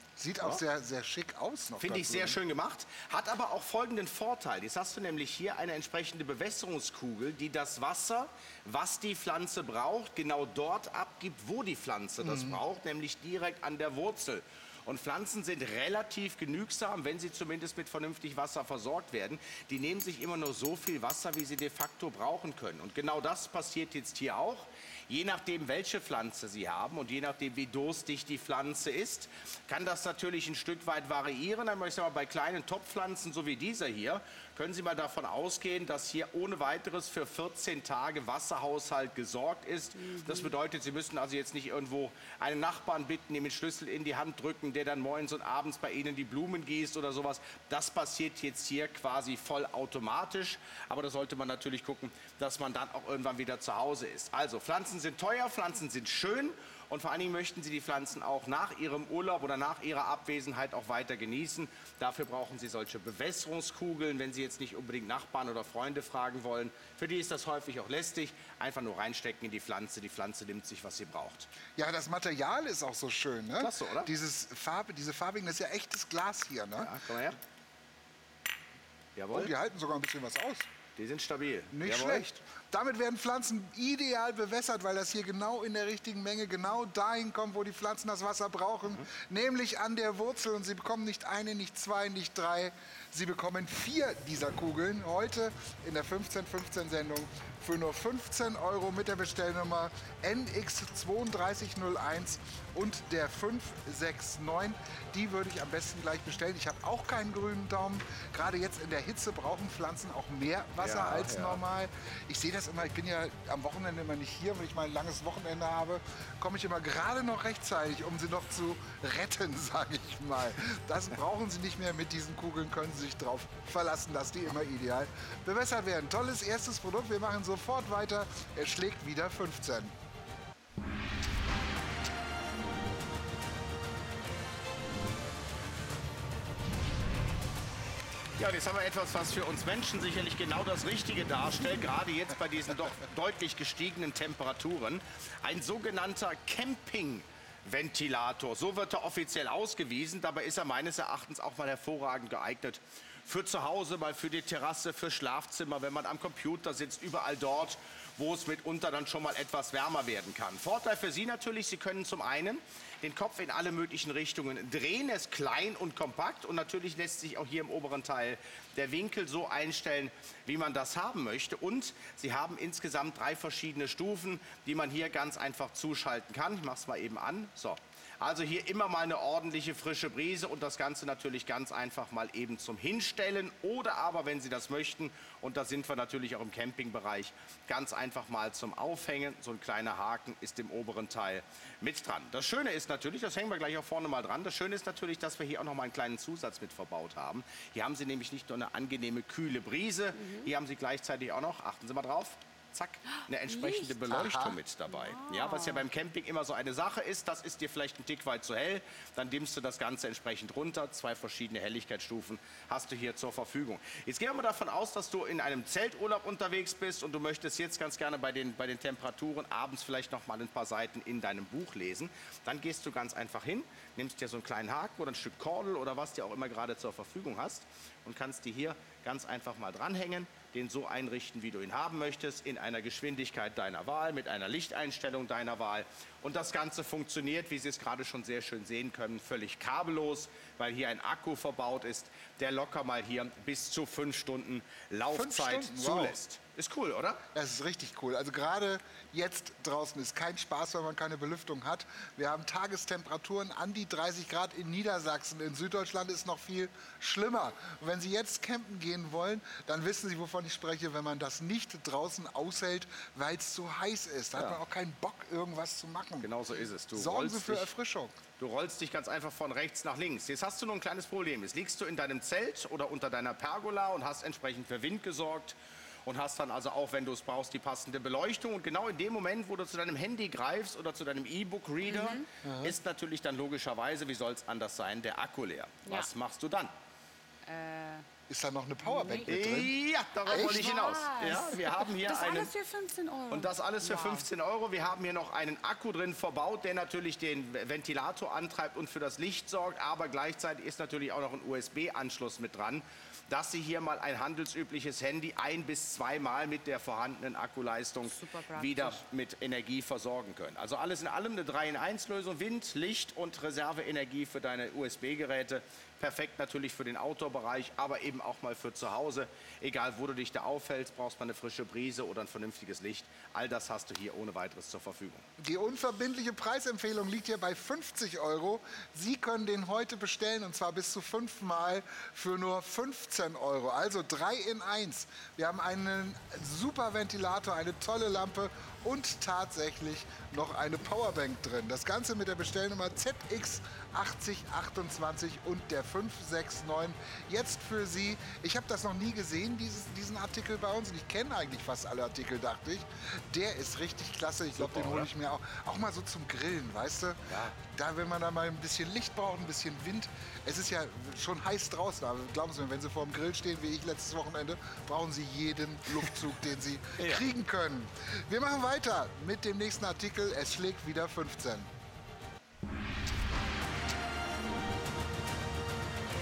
Sieht auch sehr, sehr schick aus noch. Finde ich dazu, sehr schön gemacht. Hat aber auch folgenden Vorteil. Jetzt hast du nämlich hier eine entsprechende Bewässerungskugel, die das Wasser, was die Pflanze braucht, genau dort abgibt, wo die Pflanze das Mhm. braucht, nämlich direkt an der Wurzel. Und Pflanzen sind relativ genügsam, wenn sie zumindest mit vernünftig Wasser versorgt werden. Die nehmen sich immer nur so viel Wasser, wie sie de facto brauchen können. Und genau das passiert jetzt hier auch. Je nachdem, welche Pflanze Sie haben und je nachdem, wie durstig die Pflanze ist, kann das natürlich ein Stück weit variieren. Aber ich sag mal, bei kleinen Topfpflanzen, so wie dieser hier, können Sie mal davon ausgehen, dass hier ohne weiteres für 14 Tage Wasserhaushalt gesorgt ist. Das bedeutet, Sie müssen also jetzt nicht irgendwo einen Nachbarn bitten, ihm den Schlüssel in die Hand drücken, der dann morgens und abends bei Ihnen die Blumen gießt oder sowas. Das passiert jetzt hier quasi vollautomatisch. Aber da sollte man natürlich gucken, dass man dann auch irgendwann wieder zu Hause ist. Also Pflanzen sind teuer, Pflanzen sind schön. Und vor allen Dingen möchten Sie die Pflanzen auch nach Ihrem Urlaub oder nach Ihrer Abwesenheit auch weiter genießen. Dafür brauchen Sie solche Bewässerungskugeln, wenn Sie jetzt nicht unbedingt Nachbarn oder Freunde fragen wollen. Für die ist das häufig auch lästig. Einfach nur reinstecken in die Pflanze. Die Pflanze nimmt sich, was sie braucht. Ja, das Material ist auch so schön, ne? Klasse, oder? Dieses Farbe, diese farbigen, das ist ja echtes Glas hier, ne? Ja, komm mal her. Oh, Jawohl, die halten sogar ein bisschen was aus. die sind stabil. Nicht Jawohl. schlecht. Damit werden Pflanzen ideal bewässert, weil das hier genau in der richtigen Menge, genau dahin kommt, wo die Pflanzen das Wasser brauchen, Mhm. nämlich an der Wurzel. Und sie bekommen nicht eine, nicht zwei, nicht drei, sie bekommen vier dieser Kugeln heute in der 15-15-Sendung für nur 15 Euro mit der Bestellnummer NX3201 und der 569. Die würde ich am besten gleich bestellen. Ich habe auch keinen grünen Daumen. Gerade jetzt in der Hitze brauchen Pflanzen auch mehr Wasser Ja, als ja. normal. Ich sehe das immer, ich bin ja am Wochenende immer nicht hier, wenn ich mal ein langes Wochenende habe, komme ich immer gerade noch rechtzeitig, um sie noch zu retten, sage ich mal. Das brauchen sie nicht mehr. Mit diesen Kugeln können sie sich darauf verlassen, dass die immer ideal bewässert werden. Tolles erstes Produkt. Wir machen sofort weiter. Es schlägt wieder 15. Ja, jetzt haben wir etwas, was für uns Menschen sicherlich genau das Richtige darstellt, gerade jetzt bei diesen doch deutlich gestiegenen Temperaturen. Ein sogenannter Campingventilator. So wird er offiziell ausgewiesen. Dabei ist er meines Erachtens auch mal hervorragend geeignet. Für zu Hause, mal für die Terrasse, für Schlafzimmer, wenn man am Computer sitzt, überall dort, wo es mitunter dann schon mal etwas wärmer werden kann. Vorteil für Sie natürlich, Sie können zum einen den Kopf in alle möglichen Richtungen drehen. Er ist klein und kompakt und natürlich lässt sich auch hier im oberen Teil der Winkel so einstellen, wie man das haben möchte. Und Sie haben insgesamt drei verschiedene Stufen, die man hier ganz einfach zuschalten kann. Ich mache es mal eben an. So. Also hier immer mal eine ordentliche frische Brise und das Ganze natürlich ganz einfach mal eben zum Hinstellen oder aber, wenn Sie das möchten, und da sind wir natürlich auch im Campingbereich, ganz einfach mal zum Aufhängen. So ein kleiner Haken ist im oberen Teil mit dran. Das Schöne ist natürlich, das hängen wir gleich auch vorne mal dran, das Schöne ist natürlich, dass wir hier auch noch mal einen kleinen Zusatz mit verbaut haben. Hier haben Sie nämlich nicht nur eine angenehme kühle Brise, mhm. hier haben Sie gleichzeitig auch noch, achten Sie mal drauf, zack, eine entsprechende Licht. Beleuchtung Aha. mit dabei. Ja, was ja beim Camping immer so eine Sache ist, das ist dir vielleicht ein Tick weit zu hell, dann dimmst du das Ganze entsprechend runter. Zwei verschiedene Helligkeitsstufen hast du hier zur Verfügung. Jetzt gehen wir mal davon aus, dass du in einem Zelturlaub unterwegs bist und du möchtest jetzt ganz gerne bei den, bei den Temperaturen abends vielleicht noch mal ein paar Seiten in deinem Buch lesen. Dann gehst du ganz einfach hin, nimmst dir so einen kleinen Haken oder ein Stück Kordel oder was dir auch immer gerade zur Verfügung hast und kannst die hier ganz einfach mal dranhängen, den so einrichten, wie du ihn haben möchtest, in einer Geschwindigkeit deiner Wahl, mit einer Lichteinstellung deiner Wahl. Und das Ganze funktioniert, wie Sie es gerade schon sehr schön sehen können, völlig kabellos, weil hier ein Akku verbaut ist, der locker mal hier bis zu fünf Stunden Laufzeit Stunden? Wow. zulässt. Ist cool, oder? Das ist richtig cool. Also gerade jetzt draußen ist kein Spaß, wenn man keine Belüftung hat. Wir haben Tagestemperaturen an die 30 Grad in Niedersachsen. In Süddeutschland ist noch viel schlimmer. Und wenn Sie jetzt campen gehen wollen, dann wissen Sie, wovon ich spreche, wenn man das nicht draußen aushält, weil es zu heiß ist. Da hat man auch keinen Bock, irgendwas zu machen. Genau so ist es. Du Sorgen Sie rollst für dich- Erfrischung. Du rollst dich ganz einfach von rechts nach links. Jetzt hast du nur ein kleines Problem. Jetzt liegst du in deinem Zelt oder unter deiner Pergola und hast entsprechend für Wind gesorgt und hast dann also auch, wenn du es brauchst, die passende Beleuchtung. Und genau in dem Moment, wo du zu deinem Handy greifst oder zu deinem E-Book-Reader, ist natürlich dann logischerweise, wie soll es anders sein, der Akku leer. Ja. Was machst du dann? Ist da noch eine Powerbank mit drin? Ja, darauf wollte ich hinaus. Was? Ja, wir haben hier Das einen... alles für 15 Euro. Und das alles für Wow. 15 Euro. Wir haben hier noch einen Akku drin verbaut, der natürlich den Ventilator antreibt und für das Licht sorgt. Aber gleichzeitig ist natürlich auch noch ein USB-Anschluss mit dran, dass Sie hier mal ein handelsübliches Handy ein- bis zweimal mit der vorhandenen Akkuleistung wieder mit Energie versorgen können. Also alles in allem eine 3-in-1-Lösung. Wind, Licht und Reserveenergie für deine USB-Geräte. Perfekt natürlich für den Outdoor-Bereich, aber eben auch mal für zu Hause. Egal, wo du dich da aufhältst, brauchst man eine frische Brise oder ein vernünftiges Licht. All das hast du hier ohne weiteres zur Verfügung. Die unverbindliche Preisempfehlung liegt hier bei 50 Euro. Sie können den heute bestellen und zwar bis zu fünfmal für nur 15 Euro. Also drei in eins. Wir haben einen super Ventilator, eine tolle Lampe und tatsächlich noch eine Powerbank drin. Das Ganze mit der Bestellnummer ZX8028 und der 569. Jetzt für Sie. Ich habe das noch nie gesehen, dieses, diesen Artikel bei uns. Und ich kenne eigentlich fast alle Artikel, dachte ich. Der ist richtig klasse. Ich glaube, den hole ich mir auch, auch mal so zum Grillen, weißt du? Da, wenn man da mal ein bisschen Licht braucht, ein bisschen Wind. Es ist ja schon heiß draußen, aber glauben Sie mir, wenn Sie vor dem Grill stehen, wie ich letztes Wochenende, brauchen Sie jeden Luftzug, den Sie kriegen können. Wir machen weiter mit dem nächsten Artikel. Es schlägt wieder 15.